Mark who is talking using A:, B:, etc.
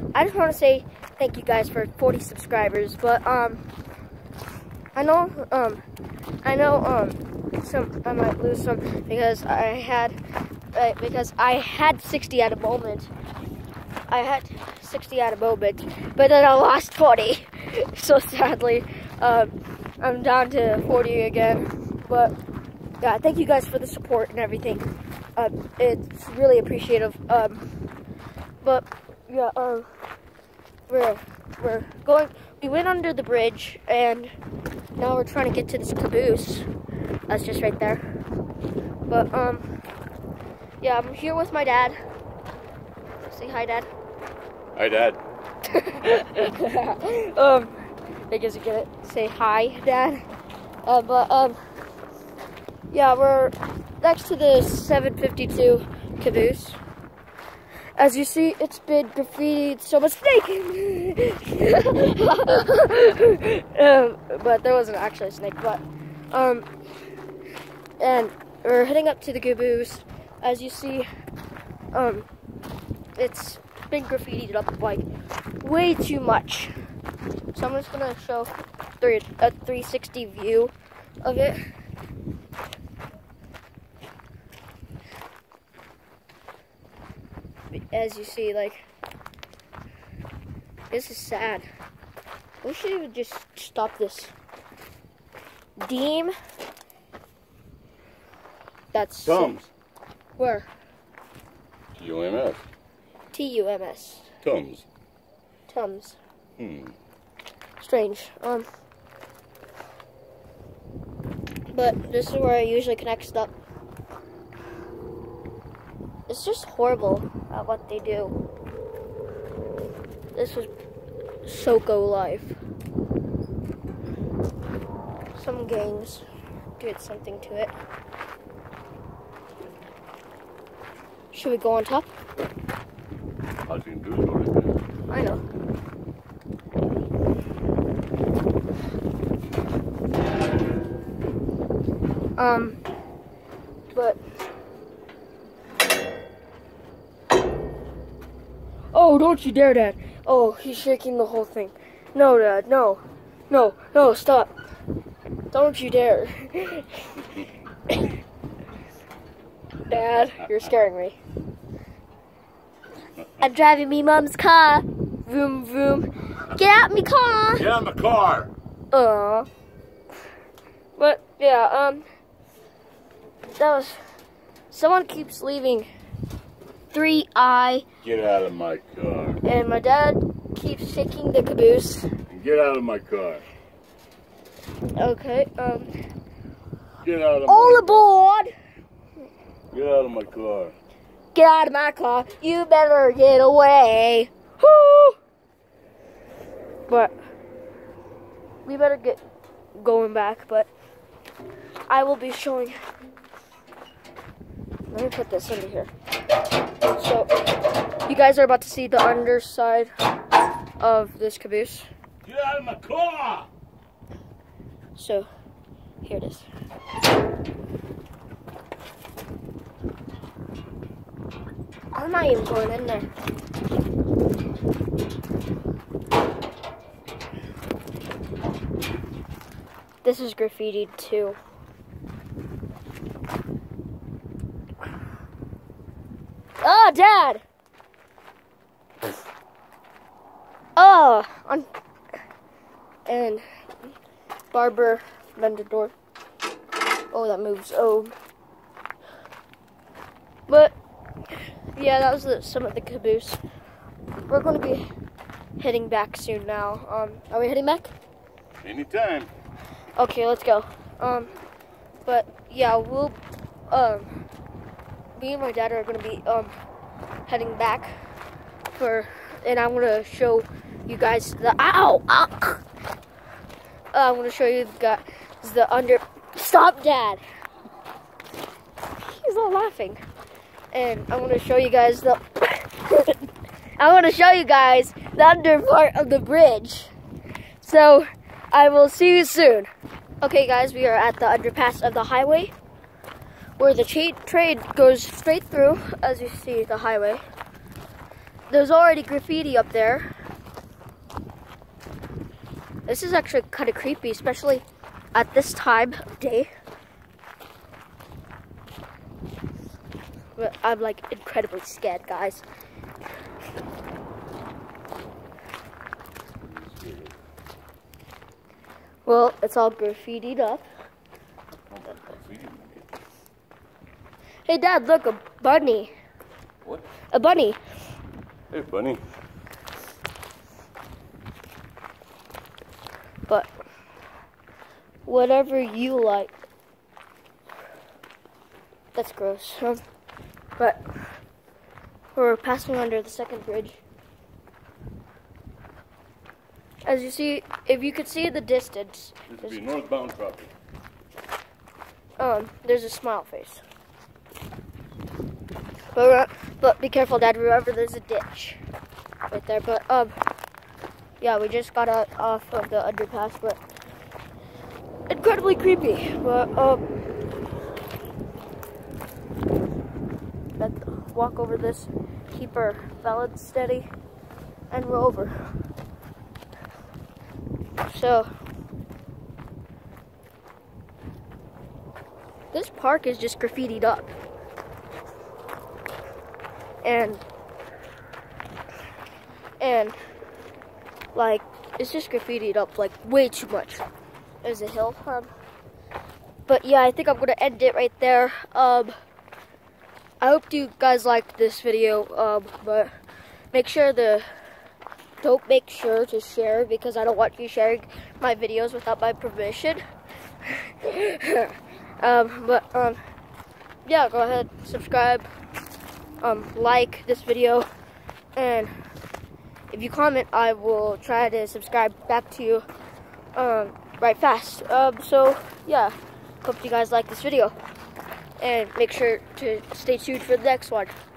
A: I just want to say thank you guys for 40 subscribers. But um, I know um, I know um, some I might lose some because I had uh, because I had 60 at a moment. I had 60 at a moment, but then I lost 20. so sadly, um, I'm down to 40 again. But yeah, thank you guys for the support and everything. Um, it's really appreciative. Um, but yeah, um, we're we're going. We went under the bridge, and now we're trying to get to this caboose. That's just right there. But um, yeah, I'm here with my dad. Say hi, dad.
B: Hi, Dad.
A: um, I guess you get it. Say hi, dad. Uh, but um, yeah, we're next to the 752 caboose. As you see, it's been graffitied so much snake. um, but there wasn't actually a snake, but um, and we're heading up to the caboose. As you see, um, it's been graffitied up like way too much. So I'm just gonna show three, a 360 view of it. As you see, like, this is sad. We should just stop this. Deem. That's
B: Tums.
A: where
B: T-U-M-S.
A: T U M S.
B: Tums.
A: Tums.
B: Hmm.
A: Strange. Um. But this is where I usually connect stuff. It's just horrible at what they do. This was Soko life. Some gangs did something to it. Should we go on top?
B: I can do it already.
A: I know. Um, but. Oh, don't you dare, Dad. Oh, he's shaking the whole thing. No, Dad, no. No, no, stop. Don't you dare. Dad, you're scaring me. I'm driving me mom's car. Vroom, vroom. Get out me car.
B: Get in the car.
A: Uh. But yeah, um, that was. Someone keeps leaving. Three I
B: Get out of my car.
A: and my dad keeps shaking the caboose.
B: Get out of my car.
A: Okay, um,
B: Get out of
A: all aboard.
B: Get out of my car.
A: Get out of my car. You better get away. Woo! But we better get going back. But I will be showing. Let me put this under here. So you guys are about to see the underside of this caboose.
B: Get out of my car.
A: So here it is. I'm not even going in there. This is graffitied too. Oh, Dad! Oh, on and barber vendor door. Oh, that moves. Oh, but yeah, that was the, some of the caboose. We're going to be heading back soon now. Um, are we heading back?
B: Anytime.
A: Okay, let's go. Um, but yeah, we'll um, me and my dad are gonna be um heading back for, and I'm gonna show you guys the ow. ow. Uh, I'm gonna show you guys the under. Stop, Dad. He's all laughing, and I'm gonna show you guys the. I'm gonna show you guys the under part of the bridge. So I will see you soon. Okay, guys, we are at the underpass of the highway. Where the trade goes straight through, as you see the highway. There's already graffiti up there. This is actually kind of creepy, especially at this time of day. I'm like incredibly scared, guys. Well, it's all graffitied up. Hey, Dad, look, a bunny.
B: What?
A: A bunny.
B: Hey, bunny.
A: But whatever you like. That's gross. Um, but we're passing under the second bridge. As you see, if you could see the distance,
B: This would be northbound traffic.
A: um, there's a smile face. But uh, but be careful, Dad. Remember, there's a ditch right there. But um, yeah, we just got out off of the underpass, but incredibly creepy. But um, let's walk over this, keep our balance steady, and we're over. So. This park is just graffitied up. And and like it's just graffitied up like way too much. There's a hill. But yeah, I think I'm gonna end it right there. Um I hope you guys liked this video. Um but make sure to don't make sure to share because I don't want you sharing my videos without my permission. Um, but, um, yeah, go ahead, subscribe, um, like this video, and if you comment, I will try to subscribe back to you, um, right fast. Um, so, yeah, hope you guys like this video, and make sure to stay tuned for the next one.